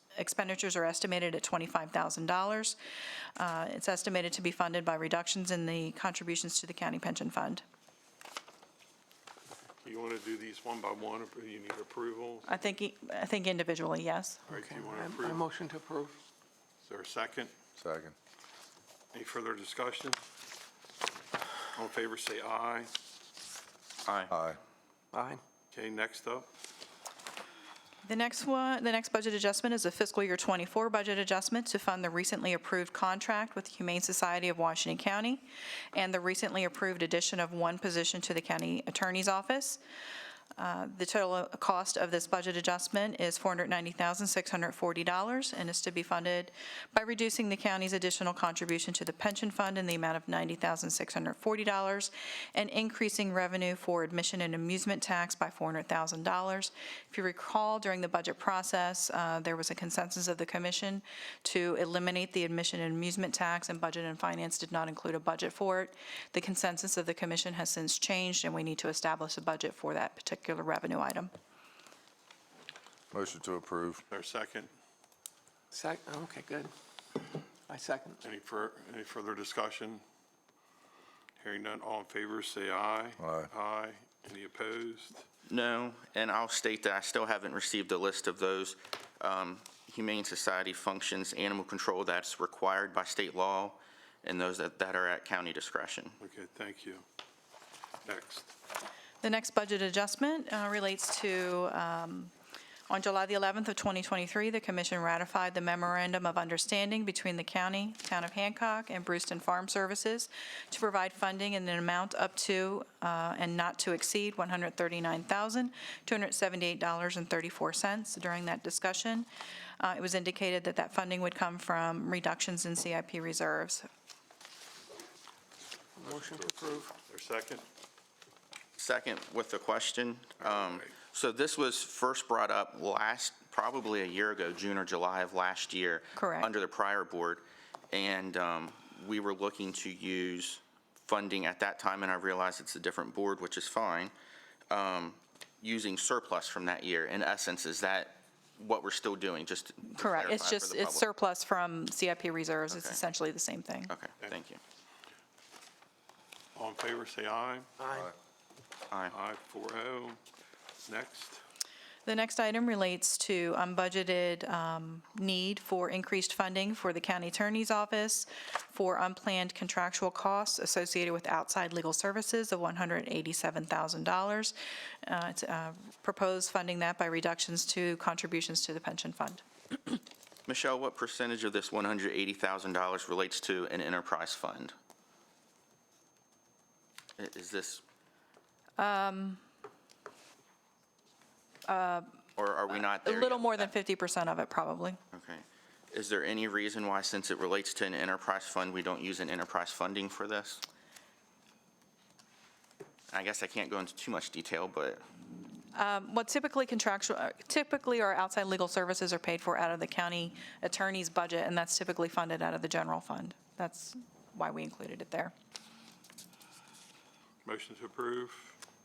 expenditures are estimated at $25,000. Uh, It's estimated to be funded by reductions in the contributions to the county pension fund. Do you want to do these one by one, or you need approval? I think, e- I think individually, yes. All right, do you want to I- I approve? motion to approve. Is there a second? Second. Any further discussion? All in favor, say aye. Aye. Aye. Okay, next up, The next one, the next budget adjustment is a fiscal year '24 budget adjustment to fund the recently approved contract with the Humane Society of Washington County and the recently approved addition of one position to the county attorney's office. Uh, The total cost of this budget adjustment is $490,640 and is to be funded by reducing the county's additional contribution to the pension fund in the amount of $90,640 and increasing revenue for admission and amusement tax by $400,000. If you recall, during the budget process, uh, there was a consensus of the commission to eliminate the admission and amusement tax, and Budget and Finance did not include a budget for it. The consensus of the commission has since changed, and we need to establish a budget for that particular revenue item. Motion to approve. is there a second? Sec, okay, good. I second. Any fur, any further discussion? Hearing none, all in favor, say aye. Aye. Aye. Any opposed? No, and I'll state that I still haven't received a list of those um, Humane Society functions, animal control that's required by state law, and those that that are at county discretion. Okay, thank you. Next, The next budget adjustment uh, relates to, um, on July the 11th of 2023, the commission ratified the memorandum of understanding between the county, Town of Hancock, and Brewston Farm Services to provide funding in an amount up to uh, and not to exceed $139,278.34. During that discussion, uh, it was indicated that that funding would come from reductions in CIP reserves. Motion to approve. is there a second? Second, with the question, um, Alright. so this was first brought up last, probably a year ago, June or July of last year. Correct. Under the prior board, and um, we were looking to use funding at that time, and I realize it's a different board, which is fine, um, using surplus from that year. In essence, is that what we're still doing, just to Correct. It's clarify for just, the it's public? surplus from CIP reserves. It's Okay. essentially the same thing. Okay, thank you. All in favor, say aye. Aye. Aye. Aye, four oh. Next, The next item relates to unbudgeted um, need for increased funding for the county attorney's office for unplanned contractual costs associated with outside legal services of $187,000. Uh, It's uh, proposed funding that by reductions to contributions to the pension fund. Michelle, what percentage of this $180,000 relates to an enterprise fund? I- Is this? Um, Or are we uh, not A there? little yet? more than 50% of it, probably. Okay. Is there any reason why, since it relates to an enterprise fund, we don't use an enterprise funding for this? I guess I can't go into too much detail, but, What typically contractual, uh, typically our outside legal services are paid for out of the county attorney's budget, and that's typically funded out of the general fund. That's why we included it there. motion to approve,